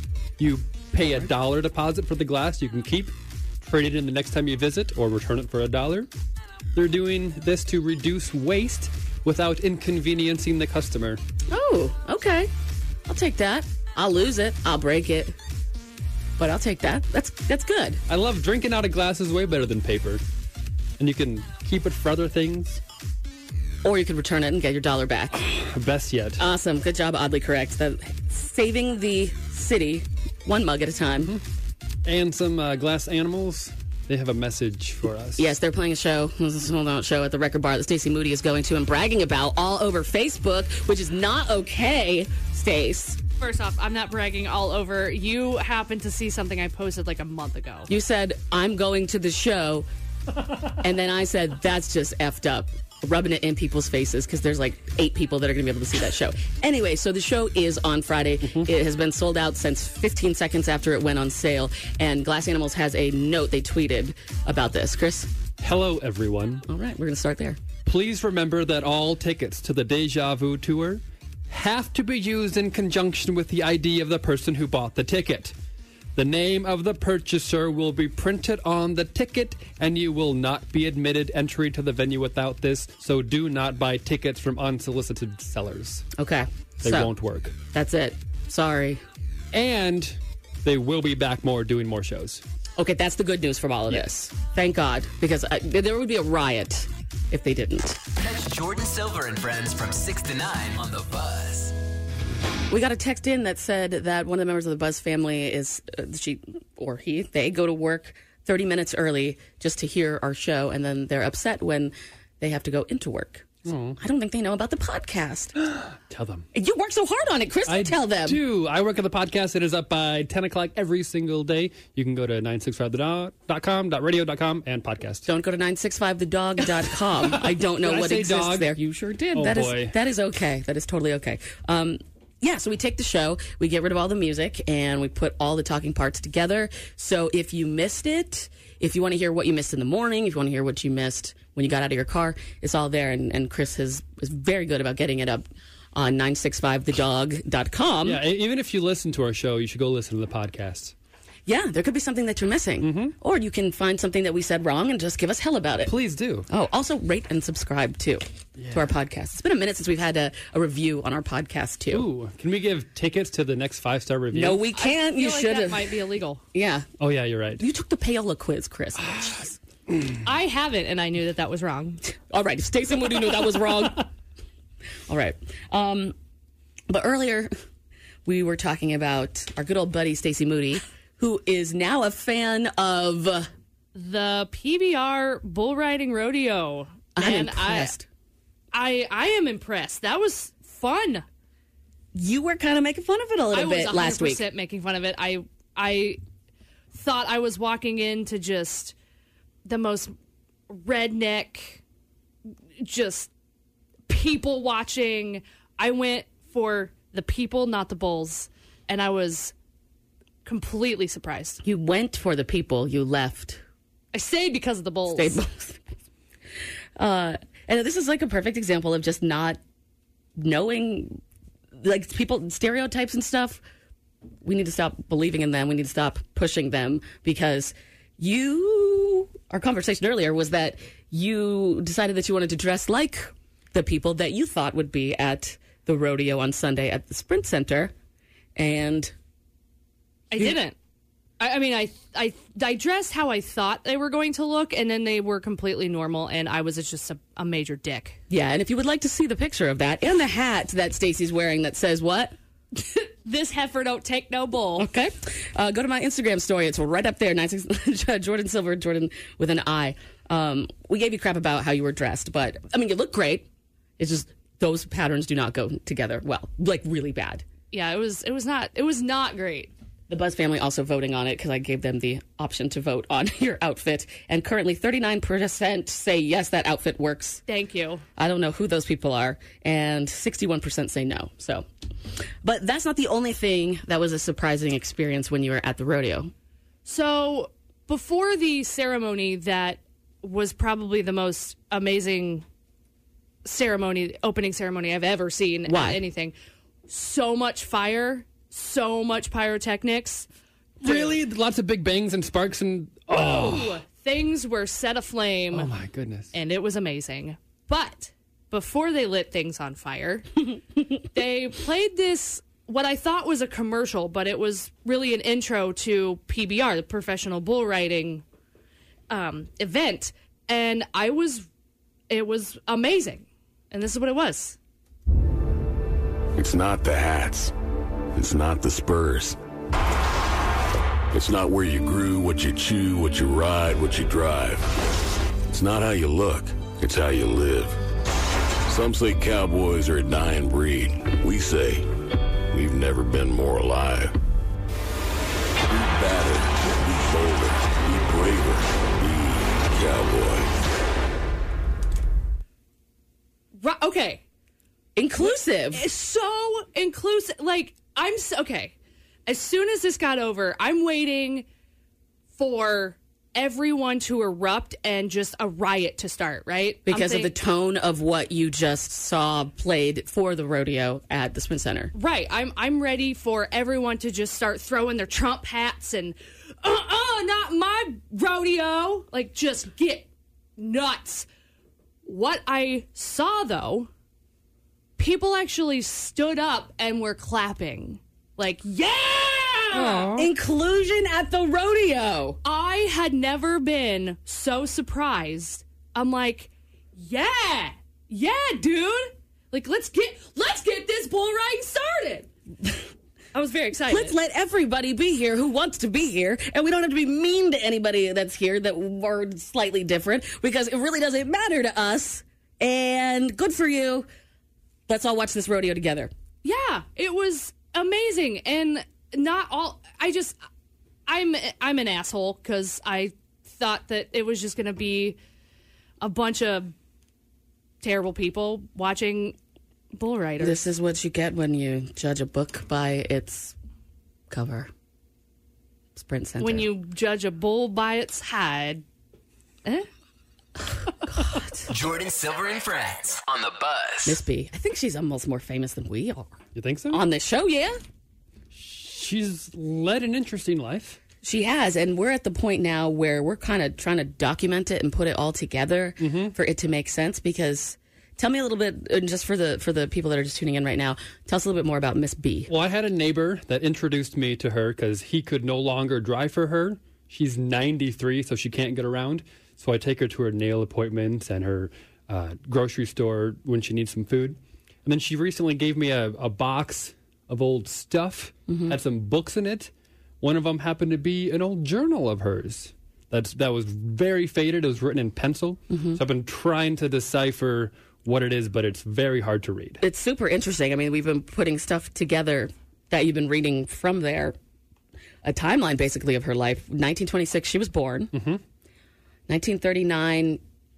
You pay a dollar deposit for the glass you can keep, trade it in the next time you visit, or return it for a dollar. They're doing this to reduce waste without inconveniencing the customer. Oh, okay. I'll take that. I'll lose it. I'll break it. But I'll take that. That's that's good. I love drinking out of glasses way better than paper. And you can keep it for other things. Or you could return it and get your dollar back. Best yet. Awesome. Good job, oddly correct. That, saving the city one mug at a time. and some uh, glass animals. They have a message for us. Yes, they're playing a show, this holdout show at the record bar that Stacey Moody is going to and bragging about all over Facebook, which is not okay, Stace. First off, I'm not bragging all over. You happened to see something I posted like a month ago. You said, I'm going to the show. and then I said, that's just effed up. Rubbing it in people's faces because there's like eight people that are going to be able to see that show. Anyway, so the show is on Friday. Mm-hmm. It has been sold out since 15 seconds after it went on sale. And Glass Animals has a note they tweeted about this. Chris? Hello, everyone. All right, we're going to start there. Please remember that all tickets to the Deja Vu tour have to be used in conjunction with the ID of the person who bought the ticket. The name of the purchaser will be printed on the ticket, and you will not be admitted entry to the venue without this. So do not buy tickets from unsolicited sellers. Okay. They so, won't work. That's it. Sorry. And they will be back more doing more shows. Okay, that's the good news from all of this. Thank God, because I, there would be a riot if they didn't. Catch Jordan Silver and friends from 6 to 9 on The Buzz. We got a text in that said that one of the members of the Buzz family is uh, she or he they go to work 30 minutes early just to hear our show, and then they're upset when they have to go into work. So I don't think they know about the podcast. Tell them. you work so hard on it, Chris. I tell them. do. I work at the podcast. It is up by 10 o'clock every single day. You can go to 965.com, radio.com, and podcast. Don't go to 965thedog.com. I don't know Did I what say exists dog? there. You sure did. Oh, That is- boy. that is okay. That is totally okay. Um, yeah, so we take the show, we get rid of all the music, and we put all the talking parts together. So if you missed it, if you want to hear what you missed in the morning, if you want to hear what you missed when you got out of your car, it's all there. And, and Chris is, is very good about getting it up on 965thedog.com. Yeah, e- even if you listen to our show, you should go listen to the podcast. Yeah, there could be something that you're missing. Or you can find something that we said wrong and just give us hell about it. Please do. Oh, also rate and subscribe too to our podcast. It's been a minute since we've had a, a review on our podcast too. Ooh, can we give tickets to the next five star review? No, we can't. You I feel like should that have. might be illegal. yeah. Oh, yeah, you're right. You took the payola quiz, Chris. Ah, Jeez. I haven't, and I knew that that was wrong. All right, if Stacey would knew that was wrong. All right. Um, but earlier we were talking about our good old buddy Stacey Moody, who is now a fan of The PBR Bull Riding Rodeo. I'm Man, impressed. I, I I am impressed. That was fun. you were kind of making fun of it a little I was bit 100% last week. making fun of it. I I thought I was walking into just the most redneck, just people watching. I went for the people, not the bulls, and I was completely surprised. You went for the people, you left I stayed because of the bulls. They both. Uh, and this is like a perfect example of just not knowing, like people stereotypes and stuff. We need to stop believing in them. We need to stop pushing them because you. Our conversation earlier was that you decided that you wanted to dress like the people that you thought would be at the rodeo on Sunday at the Sprint Center, and I didn't. I, I mean, I, I I dressed how I thought they were going to look, and then they were completely normal, and I was just a, a major dick. yeah. And if you would like to see the picture of that and the hat that Stacy's wearing that says what. This heifer don't take no bull. Okay. Uh, go to my Instagram story. It's right up there. 96 Jordan Silver, Jordan with an I. Um, we gave you crap about how you were dressed, but I mean, you look great. It's just those patterns do not go together well, like really bad. Yeah, it was it was not it was not great. The Buzz family also voting on it because I gave them the option to vote on your outfit. And currently, 39% say yes, that outfit works. Thank you. I don't know who those people are, and 61% say no. So, but that's not the only thing that was a surprising experience when you were at the rodeo. So before the ceremony, that was probably the most amazing ceremony, opening ceremony I've ever seen. at Why? anything? So much fire, so much pyrotechnics. Really? Lots of big bangs and sparks and. Oh, Things were set aflame. oh my goodness. and it was amazing. But before they lit things on fire, they played this what I thought was a commercial, but it was really an intro to PBR, the professional bull riding um, event, and I was it was amazing. And this is what it was. It's not the hats. It's not the spurs. It's not where you grew, what you chew, what you ride, what you drive. It's not how you look. It's how you live. Some say cowboys are a dying breed. We say we've never been more alive. Be better, be bolder, be braver, be cowboy. Ri- Okay, Inclusive. It's so inclusive. Like I'm so, okay. As soon as this got over, I'm waiting for everyone to erupt and just a riot to start, right? I'm because think- of the tone of what you just saw played for the rodeo at the Spin Center. Right. I'm I'm ready for everyone to just start throwing their Trump hats and uh uh not my rodeo. Like just get nuts. What I saw though, people actually stood up and were clapping. Like, yeah! Inclusion at the rodeo. I had never been so surprised. I'm like, yeah, yeah, dude. Like, let's get let's get this bull riding started. I was very excited. Let's let everybody be here who wants to be here, and we don't have to be mean to anybody that's here that are slightly different because it really doesn't matter to us. And good for you. Let's all watch this rodeo together. Yeah, it was amazing, and not all. I just, I'm, I'm an asshole because I thought that it was just gonna be a bunch of terrible people watching bull riders. This is what you get when you judge a book by its cover. Sprint Center. when you judge a bull by its hide. Eh? Jordan Silver and friends on the bus. Miss B, I think she's almost more famous than we are. You think so? On this show, yeah. She's led an interesting life. She has, and we're at the point now where we're kind of trying to document it and put it all together for it to make sense. Because tell me a little bit, and just for the for the people that are just tuning in right now, tell us a little bit more about Miss B. Well, I had a neighbor that introduced me to her because he could no longer drive for her. She's 93, so she can't get around. So I take her to her nail appointments and her uh, grocery store when she needs some food. And then she recently gave me a, a box of old stuff, Mm-hmm. had some books in it. One of them happened to be an old journal of hers. That's that was very faded. It was written in pencil. Mm-hmm. So I've been trying to decipher what it is, but it's very hard to read. It's super interesting. I mean, we've been putting stuff together that you've been reading from there, a timeline basically of her life. 1926, she was born. Mm-hmm. 1939,